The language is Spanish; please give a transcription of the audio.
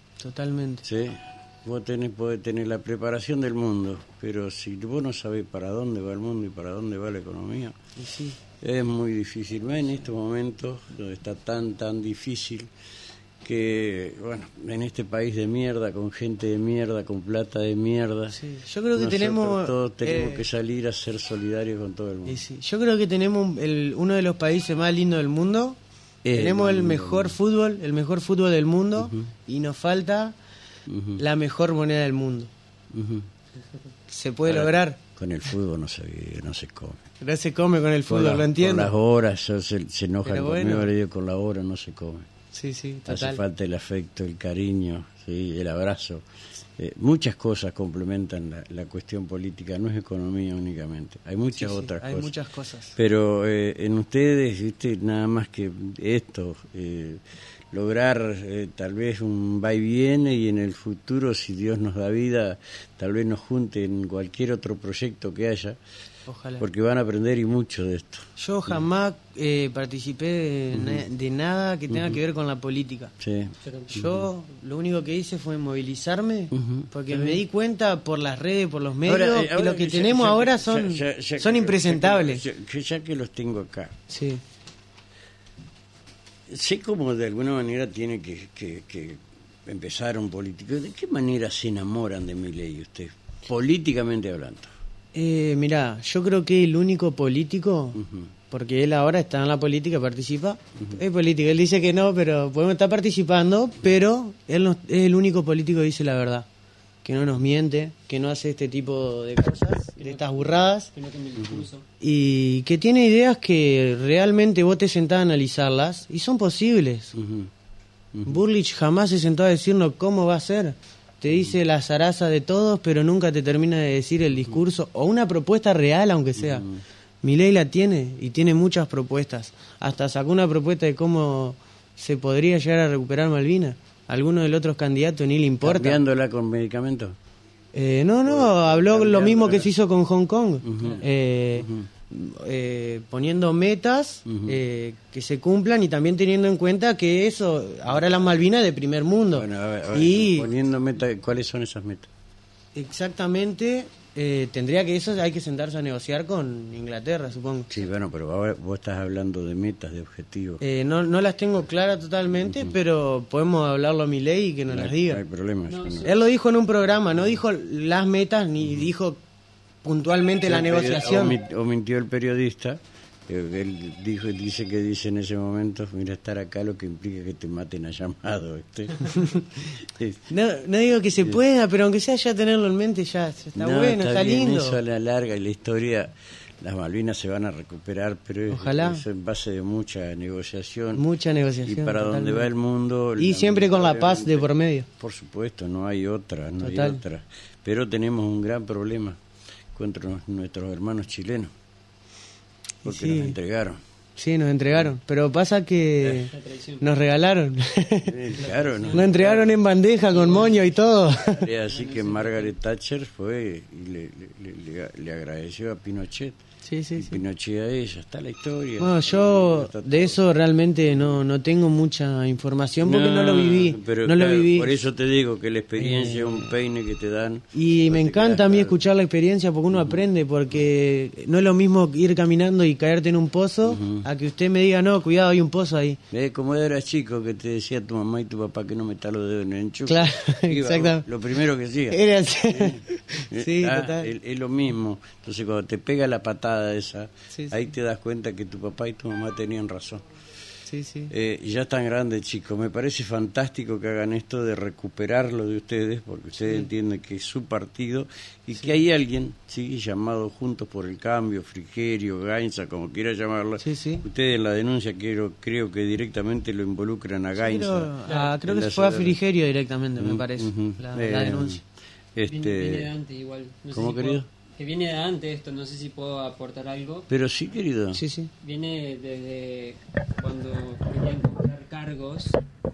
Totalmente. ¿sí? Vos tenés, podés tener la preparación del mundo, pero si vos no sabés para dónde va el mundo y para dónde va la economía, sí. es muy difícil. En estos momentos donde está tan, tan difícil que, bueno, en este país de mierda, con gente de mierda, con plata de mierda, Sí, yo creo que tenemos, todos tenemos eh, que salir a ser solidarios con todo el mundo. Sí, yo creo que tenemos el, uno de los países más lindos del mundo. Tenemos el mejor fútbol, el mejor fútbol del mundo y nos falta la mejor moneda del mundo. Se puede Ahora, lograr. Con el fútbol no se vive, no se come. No se come con el Con fútbol, la- lo Con entiendo. las horas, se, se enojan conmigo, bueno. le digo, con la hora no se come. Sí, sí, Hace falta el afecto, el cariño, ¿sí? el abrazo. Eh, muchas cosas complementan la, la cuestión política, no es economía únicamente, hay muchas Sí, sí, otras hay cosas. muchas cosas. Pero eh, en ustedes, ¿viste? nada más que esto, eh, lograr eh, tal vez un va y viene y en el futuro, si Dios nos da vida, tal vez nos junte en cualquier otro proyecto que haya, Ojalá. porque van a aprender y mucho de esto. Yo jamás eh, participé de, de nada que tenga que ver con la política. Sí. Yo lo único que hice fue movilizarme porque me di cuenta por las redes, por los medios, Ahora, eh, que lo que ya- tenemos ya- ahora son, ya- son impresentables. Ya, que- ya que los tengo acá, Sí. sé cómo de alguna manera tiene que, que, que empezar un político. ¿De qué manera se enamoran de mi ley usted, políticamente hablando? Eh, mirá, yo creo que el único político, porque él ahora está en la política, participa, es político. Él dice que no, pero podemos estar participando, pero él no- es el único político que dice la verdad. Que no nos miente, que no hace este tipo de cosas, de estas burradas. Y que tiene ideas que realmente vos te sentás a analizarlas y son posibles. Burlich jamás se sentó a decirnos cómo va a ser. Te dice la zaraza de todos, pero nunca te termina de decir el discurso o una propuesta real, aunque sea. Milei la tiene y tiene muchas propuestas. Hasta sacó una propuesta de cómo se podría llegar a recuperar Malvinas. Algunos de los otros candidatos ni le importa. ¿Cambiándola con medicamentos? Eh, no, no, habló lo mismo que se hizo con Hong Kong. Eh, eh, poniendo metas eh, que se cumplan y también teniendo en cuenta que eso, ahora las Malvinas de primer mundo. Bueno, a ver, a ver, y poniendo meta, ¿cuáles son esas metas? exactamente eh, tendría que eso hay que sentarse a negociar con Inglaterra, supongo. Sí, bueno, pero ahora vos estás hablando de metas, de objetivos. Eh, no, no las tengo claras totalmente, pero podemos hablarlo a mi ley y que nos No las diga. No hay problema. No, eso no. sí. Él lo dijo en un programa, no dijo las metas ni dijo puntualmente la negociación. omit- O mintió el periodista. eh, Él dijo, dice que dice en ese momento, mira, estar acá lo que implica que te maten a llamado. Sí. No, no digo que se pueda, pero aunque sea ya tenerlo en mente, ya, ya está No, bueno, está, bien, lindo. Eso a la larga y la historia, las Malvinas se van a recuperar, pero Ojalá. es en base de mucha negociación. Mucha negociación. y para donde totalmente. va el mundo. Y siempre con la paz de por medio. Por supuesto, no hay otra, no Total. hay otra. Pero tenemos un gran problema contra nos- nuestros hermanos chilenos, porque sí. nos entregaron. Sí, nos entregaron. Pero pasa que nos regalaron. Eh, claro, nos Nos entregaron en bandeja con moño y todo. Así que Margaret Thatcher fue y le, le- le- le- le agradeció a Pinochet. Sí, sí, y sí. Pinochet ella, está la historia. Bueno, yo de eso realmente no, no tengo mucha información porque no, lo viví. pero no lo claro, viví. Por eso te digo que la experiencia es un peine que te dan. Y me no encanta a mí claro. escuchar la experiencia porque uno aprende, porque no es lo mismo ir caminando y caerte en un pozo a que usted me diga, no, cuidado, hay un pozo ahí. Eh, como eras chico que te decía tu mamá y tu papá que no metas los dedos en el enchufe. Claro, exactamente. Lo primero que hacía. Era así. Eh, sí, ah, total. Es, es lo mismo. Entonces cuando te pega la patada esa, Sí, sí. ahí te das cuenta que tu papá y tu mamá tenían razón. Sí, sí. Eh, ya están grandes, chicos. Me parece fantástico que hagan esto de recuperarlo de ustedes, porque ustedes entienden que es su partido y que hay alguien, sí, llamado Juntos por el Cambio, Frigerio, Gainza, como quiera llamarlo. Sí, sí. Ustedes en la denuncia quiero, creo que directamente lo involucran a Gainza. Creo, ah, creo que se fue a Frigerio directamente, me parece, la, Eh, la denuncia. Este, antes igual. No sé ¿Cómo, si querido? puedo- que viene de antes esto, no sé si puedo aportar algo. pero sí, querido. Sí, sí. Viene desde cuando querían comprar cargos